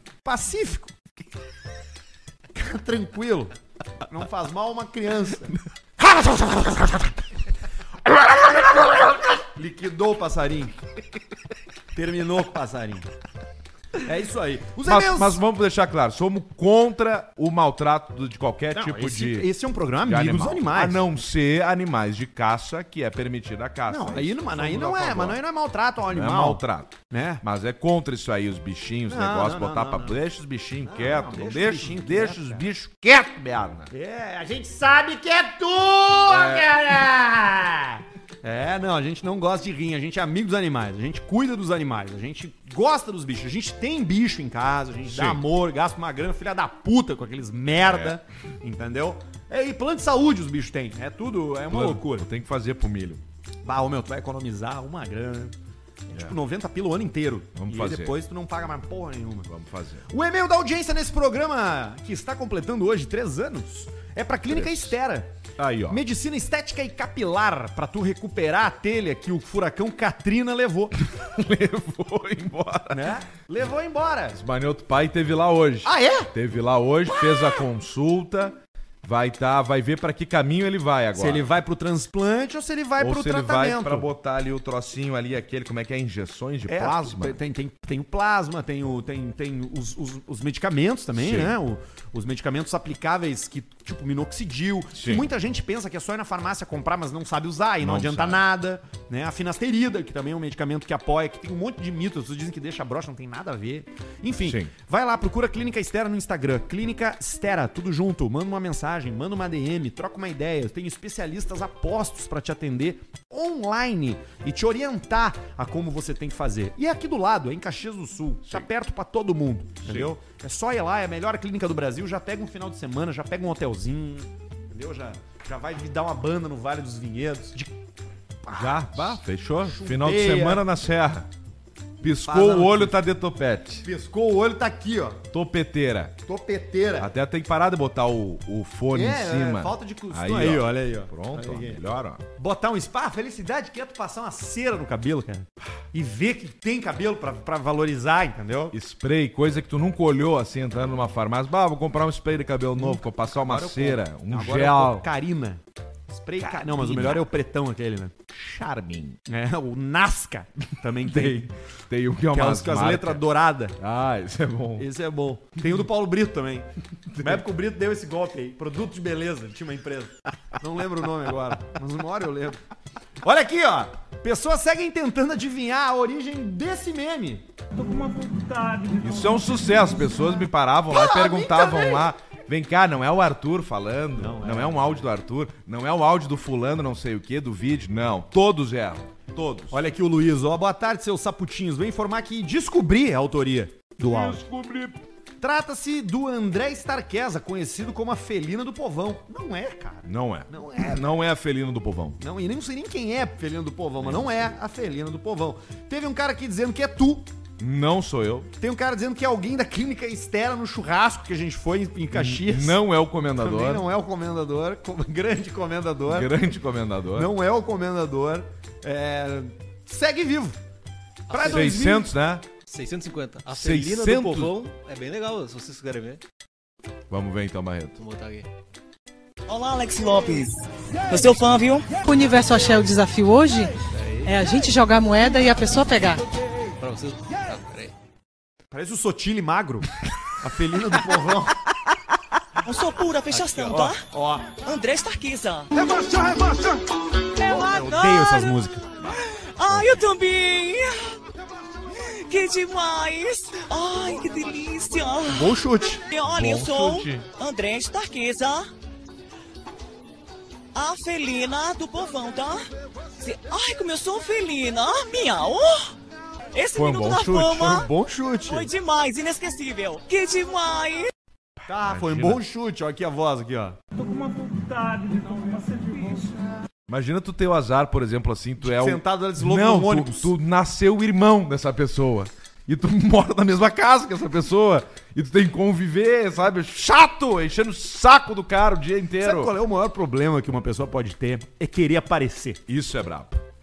Pacífico. Tranquilo. Não faz mal a uma criança. Liquidou o passarinho. Terminou com o passarinho. É isso aí. Os Mas, e-mails- mas vamos deixar claro, somos contra o maltrato do- de qualquer Não, tipo esse, de... esse é um programa de amigo dos animal. animais. A não ser animais de caça, que é permitida a caça. Não, aí, não- mas aí não é, mas mano. aí não é maltrato ao Não animal. é maltrato. Né? Mas é contra isso aí, os bichinhos, os Não, negócios, não, não, botar não, pra. não. Deixa os bichinhos quietos, não, não, deixa os deixa, bichinhos deixa quietos, os bichos quietos, Berna. É, a gente sabe que é tua, cara! É, não, a gente não gosta de rim, a gente é amigo dos animais, a gente cuida dos animais, a gente gosta dos bichos, a gente tem bicho em casa, a gente dá Sim. amor, gasta uma grana, filha da puta com aqueles merda, entendeu? É, e plano de saúde os bichos têm, é tudo, é uma loucura. Tem que fazer pro milho. Bah, ô meu, tu vai economizar uma grana, tipo 90 pila o ano inteiro. Vamos e fazer. aí depois tu não paga mais porra nenhuma. Vamos fazer. O e-mail da audiência nesse programa, que está completando hoje três anos, é para Clínica Estera. Aí, ó. Medicina estética e capilar para tu recuperar a telha que o furacão Katrina levou, Levou embora. né? levou embora. Manioto Pai teve lá hoje. Ah, é? Teve lá hoje, fez a consulta. Vai tá, vai ver pra que caminho ele vai agora. Se ele vai pro transplante ou se ele vai Ou pro se ele vai tratamento. pra botar ali o trocinho ali, aquele, como é que é? Injeções de É, plasma? Tem, tem, tem o plasma, tem, o, tem, tem os, os- os medicamentos também, Sim. né? O- os medicamentos aplicáveis que, tipo, minoxidil. Sim. Que muita gente pensa que é só ir na farmácia comprar, mas não sabe usar e não, Não adianta sabe. nada. Né? A finasterida, que também é um medicamento que apoia, que tem um monte de mitos. As pessoas dizem que deixa broxa, não tem nada a ver. Enfim, Sim. vai lá, procura Clínica Estera no Instagram. Clínica Estera, tudo junto. Manda uma mensagem, manda uma DM, troca uma ideia. Tem especialistas apostos pra te atender online e te orientar a como você tem que fazer. E é aqui do lado, é em Caxias do Sul. Tá perto pra todo mundo, entendeu? É só ir lá, é a melhor clínica do Brasil. Já pega um final de semana, já pega um hotelzinho, entendeu? Já, já vai dar uma banda no Vale dos Vinhedos. De Já? Bah, fechou? Final de Chuteia. semana na serra. Piscou Fala, o olho, tá de topete. pescou o olho, tá aqui, ó. Topeteira. Topeteira. Até tem que parar de botar o, o fone É, em cima. é, falta de costume. Aí, Aí, ó. olha aí, ó. Pronto, ó, Aí. melhor, ó. Botar um spa, felicidade que é tu passar uma cera no cabelo, cara. E ver que tem cabelo pra, pra valorizar, entendeu? Spray, coisa que tu nunca olhou assim, entrando numa farmácia. Bah, vou comprar um spray de cabelo novo, vou passar uma cera, um eu gel. vou Carina. Spray ca- Não, mas o melhor é o pretão aquele, né? Charmin. É, o Nasca também tem. Tem, tem o que é Que é uma os com as letras douradas. Ah, isso é bom. Esse é bom. Tem o do Paulo Brito também. Na época o Brito deu esse golpe aí. Produto de beleza. Ele tinha uma empresa. Não lembro o nome agora, mas uma hora eu lembro. Olha aqui, ó. Pessoas seguem tentando adivinhar a origem desse meme. Isso é um sucesso. Pessoas me paravam lá e Pô, a mim perguntavam também. lá. Vem cá, não é o Arthur falando. Não Não é. é. um áudio do Arthur. Não é o áudio do fulano, não sei o que, do vídeo. Não. Todos erram. Todos. Olha aqui o Luiz, ó. Boa tarde, seus saputinhos. Vem informar que descobri é a autoria do áudio. Descobri. Trata-se do André Starquesa, conhecido como a felina do povão. Não é, cara. Não é. Não é. Não é a felina do povão. Não, e nem sei nem quem é a felina do povão, mas não é a felina do povão. Teve um cara aqui dizendo que é tu. Não sou eu. Tem um cara dizendo que é alguém da clínica Estera no churrasco que a gente foi em- em Caxias. Não é o Também comendador. não é o comendador, com- grande comendador. Grande comendador. Não é o comendador. É, Segue vivo. Pra 600, né? 650. A 600? felina do povão é bem legal, se vocês quiserem ver. Vamos ver então, Barreto. Vou botar aqui. Olá, Alex Lopes. Eu sou fã, viu? O Universo Axé, o desafio hoje é a gente jogar moeda e a pessoa pegar. Pra vocês. Ah, peraí. Parece o Sotile magro. A felina do povão. Não sou pura fechação, tá? Ó, André Starquiza. É eu odeio essas músicas. Ai, eu também. Que demais. Ai, que delícia. Bom chute. E olha, eu Bom sou chute. André Starquiza. A felina do povão, tá? Se- Ai, como eu sou felina. Miau. Esse Foi um Minuto bom da chute, Fama Foi um bom chute. foi demais, inesquecível. Que demais. Tá, foi um Imagina. bom chute. Ó, aqui a voz, aqui, ó. Imagina tu ter o azar, por exemplo, assim, tu é o. Sentado, ela desloca Não, no tu, ônibus. tu nasceu irmão dessa pessoa. E tu mora na mesma casa que essa pessoa. E tu tem que conviver, sabe? Chato! Enchendo o saco do cara o dia Sabe inteiro. qual é o maior problema que uma pessoa pode ter? É querer aparecer. Isso é brabo.